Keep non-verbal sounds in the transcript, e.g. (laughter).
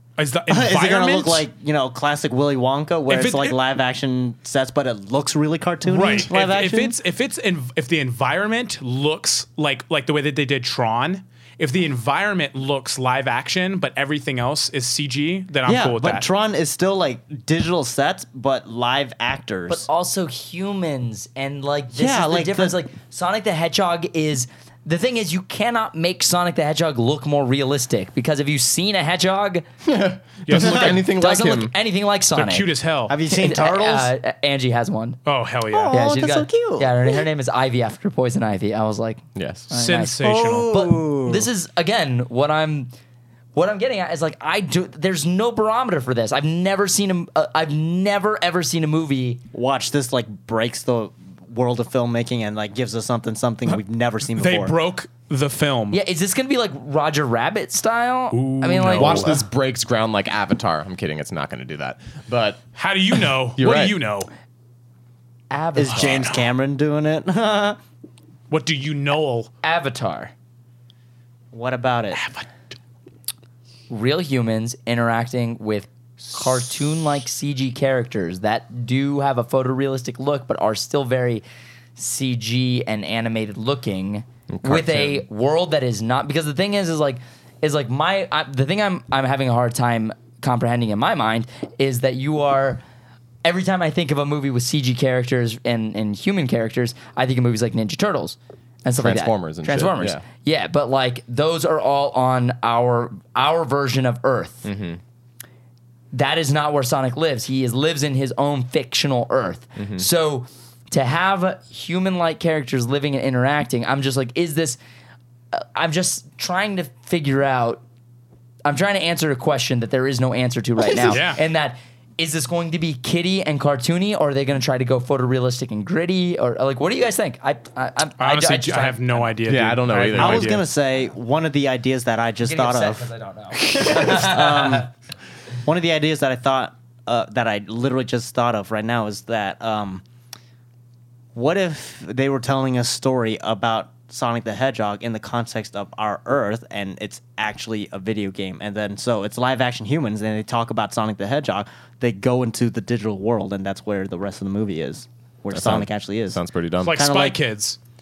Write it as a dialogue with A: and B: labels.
A: Is the
B: (laughs) Is it gonna
A: environment
B: look like you know classic Willy Wonka, where
A: If
B: it's
A: it-
B: like
A: it-
B: live action sets, but it looks really cartoony?
A: right? If,
B: Live
A: if
B: action.
A: it's if it's in, if the environment looks like like the way that they did Tron. If the environment looks live action, but everything else is CG, then I'm
B: yeah,
A: cool with
B: but
A: that.
B: Tron is still like digital sets, but live actors.
C: but also humans and like this
B: Yeah,
C: is the
B: like
C: difference.
B: the-
C: like Sonic the Hedgehog is the thing is you cannot make Sonic the Hedgehog look more realistic because if you've seen a hedgehog,
D: Doesn't
C: (laughs)
D: look anything like
C: doesn't
D: him.
C: look anything like
A: They're
C: Sonic. (laughs)
A: cute as hell.
B: (laughs) Have you seen Turtles?
C: Uh, uh, Angie has one.
A: oh hell yeah!
B: Oh, that's so cute.
C: Yeah, her, her
B: (laughs)
C: name is Ivy after Poison Ivy. I was like,
D: yes.
C: Oh.
A: Sensational.
C: But this is again what I'm what I'm getting at is like I do. There's no barometer for this. I've never seen a. Uh, I've never ever seen a movie.
B: Watch this like breaks the world of filmmaking and like gives us something something we've never seen
A: They
B: before.
A: broke the film.
C: Yeah, is this gonna be like Roger Rabbit style? I mean, like
D: Watch this breaks ground like Avatar. I'm kidding. It's not going to do that. But
A: How do you
B: (laughs)
A: know?
D: You're
A: what
D: right.
A: do you know?
B: Is
D: Oh,
C: Avatar.
B: James Cameron doing it? (laughs)
A: What do you know?
C: Avatar.
B: what about it?
C: Real humans interacting with cartoon-like CG characters that do have a photorealistic look, but are still very CG and animated looking, with a world that is not. Because the thing is, is like, is like my I, the thing I'm I'm having a hard time comprehending in my mind is that you are. Every time I think of a movie with CG characters and, and human characters, I think of movies like Ninja Turtles and stuff
D: Transformers
C: like
D: and
C: that.
D: shit,
C: Transformers.
D: yeah.
C: yeah. but like those are all on our our version of Earth.
A: Mm-hmm.
C: That is not where Sonic lives. He is lives in his own fictional Earth.
A: Mm-hmm.
C: So to have human-like characters living and interacting, I'm just like, is this? uh, I'm just trying to figure out. I'm trying to answer a question that there is no answer to
A: (laughs)
C: right now,
A: Yeah.
C: and that is this going to be kitty and cartoony, or are they going to try to go photorealistic and gritty, or like what do you guys think? I, I, I'm- I,
A: Honestly, I,
C: just-
A: have no idea.
D: Yeah,
A: dude.
D: I don't know
A: have
D: either.
A: no
D: I
B: I was
A: idea.
B: gonna say one of the ideas that I just
C: getting
B: thought
C: upset
B: of.
C: 'cause I don't know.
B: One of the ideas that I thought uh, that I literally just thought of right now is that um, what if they were telling a story about Sonic the Hedgehog in the context of our Earth and it's actually a video game, and then so it's live action humans and they talk about Sonic the Hedgehog. They go into the digital world and that's where the rest of the movie is, where Sonic
D: sounds-
B: actually is.
D: sounds pretty dumb.
A: It's like
B: kinda
A: Spy
B: like-
A: Kids.